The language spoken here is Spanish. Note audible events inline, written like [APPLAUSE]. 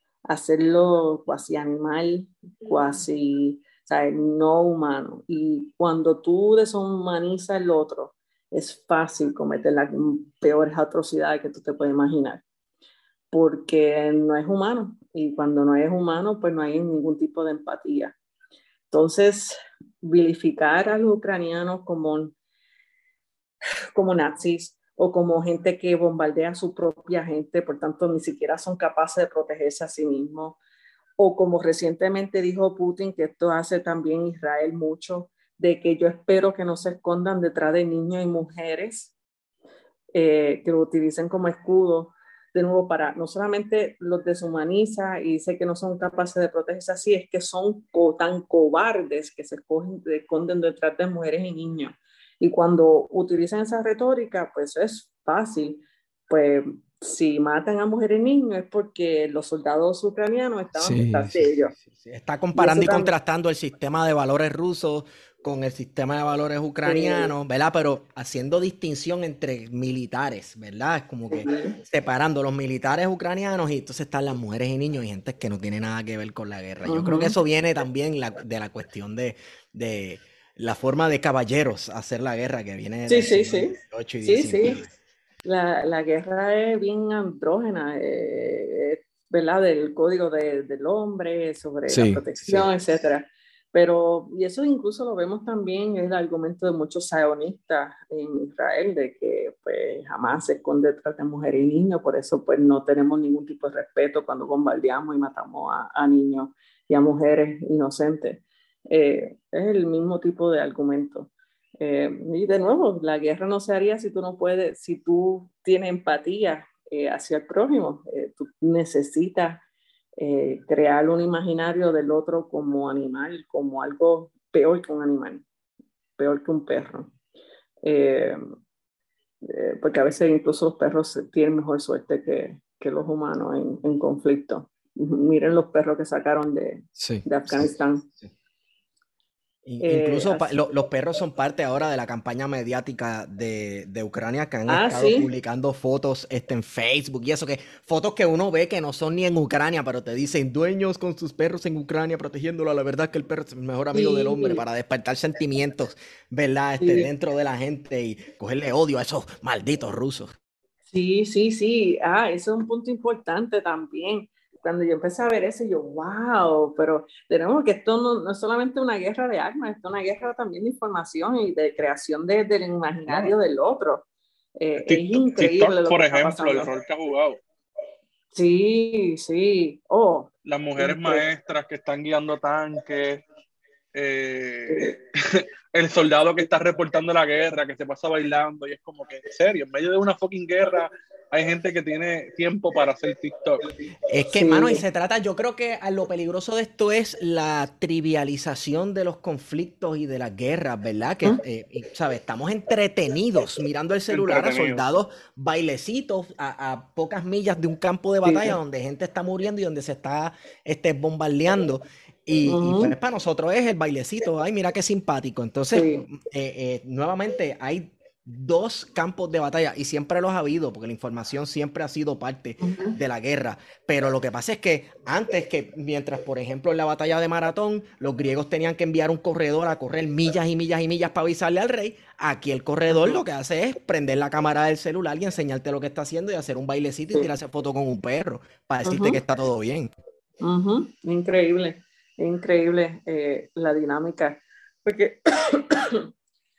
hacerlo cuasi animal, cuasi o sea, no humano. Y cuando tú deshumanizas el otro, es fácil cometer las peores atrocidades que tú te puedes imaginar, porque no es humano. Y cuando no es humano, pues no hay ningún tipo de empatía. Entonces, vilificar a los ucranianos como, como nazis o como gente que bombardea a su propia gente, por tanto, ni siquiera son capaces de protegerse a sí mismos, o como recientemente dijo Putin, que esto hace también Israel mucho, de que yo espero que no se escondan detrás de niños y mujeres, eh, que lo utilicen como escudo de nuevo para no solamente los deshumaniza y dice que no son capaces de protegerse así, es que son tan cobardes que se esconden detrás de mujeres y niños. Y cuando utilizan esa retórica, pues es fácil. Pues si matan a mujeres y niños es porque los soldados ucranianos estaban detrás de ellos. Está comparando y, contrastando el sistema de valores rusos con el sistema de valores ucraniano, ¿verdad? Pero haciendo distinción entre militares, ¿verdad? Es como que separando los militares ucranianos y entonces están las mujeres y niños y gente que no tiene nada que ver con la guerra. Yo creo que eso viene también de la cuestión de, la forma de caballeros hacer la guerra que viene de sí, sí, sí. Sí, sí. La, guerra es bien andrógena, eh, ¿verdad? Del código del hombre, sobre la protección, etcétera. Pero, y eso incluso lo vemos también, es el argumento de muchos sionistas en Israel, de que pues jamás se esconde detrás de mujeres y niños, por eso pues no tenemos ningún tipo de respeto cuando bombardeamos y matamos a, niños y a mujeres inocentes. Eh, es el mismo tipo de argumento. Eh, y de nuevo, la guerra no se haría si tú no puedes, si tú tienes empatía eh, hacia el prójimo, tú necesitas eh, crear un imaginario del otro como animal, como algo peor que un animal, peor que un perro. Eh, eh, porque a veces incluso los perros tienen mejor suerte que, que los humanos en, en, conflicto. Miren los perros que sacaron de, de Afganistán. Incluso eh, los perros son parte ahora de la campaña mediática de, de Ucrania que han ah, estado publicando fotos este, en Facebook y eso, que fotos que uno ve que no son ni en Ucrania, pero te dicen dueños con sus perros en Ucrania protegiéndolo. La verdad es que el perro es el mejor amigo del hombre para despertar sentimientos, ¿verdad? Este, Dentro de la gente y cogerle odio a esos malditos rusos. Sí, sí, sí. Ah, eso es un punto importante también cuando yo empecé a ver eso, yo, wow, pero tenemos que esto no, es solamente una guerra de armas, esto es una guerra también de información y de creación de, del imaginario del otro. Eh, es increíble. por ejemplo, el rol que ha jugado. Sí, sí. Oh, Las mujeres maestras que están guiando tanques. Eh, [LAUGHS] el soldado que está reportando la guerra, que se pasa bailando, y es como que, en serio, en medio de una fucking guerra, hay gente que tiene tiempo para hacer TikTok. Es que, hermano, y se trata, yo creo que lo peligroso de esto es la trivialización de los conflictos y de las guerras, ¿verdad? Que, eh, ¿sabes? Estamos entretenidos mirando el celular a soldados bailecitos a, pocas millas de un campo de batalla donde gente está muriendo y donde se está este, bombardeando. Y, pues, para nosotros es el bailecito, ay, mira qué simpático. Entonces, eh, eh, nuevamente, hay dos campos de batalla y siempre los ha habido porque la información siempre ha sido parte de la guerra. Pero lo que pasa es que antes que, mientras por ejemplo en la batalla de Maratón, los griegos tenían que enviar un corredor a correr millas y millas y millas para avisarle al rey, aquí el corredor lo que hace es prender la cámara del celular y enseñarte lo que está haciendo y hacer un bailecito y tirarse foto con un perro para decirte que está todo bien. Increíble, increíble eh, la dinámica. Porque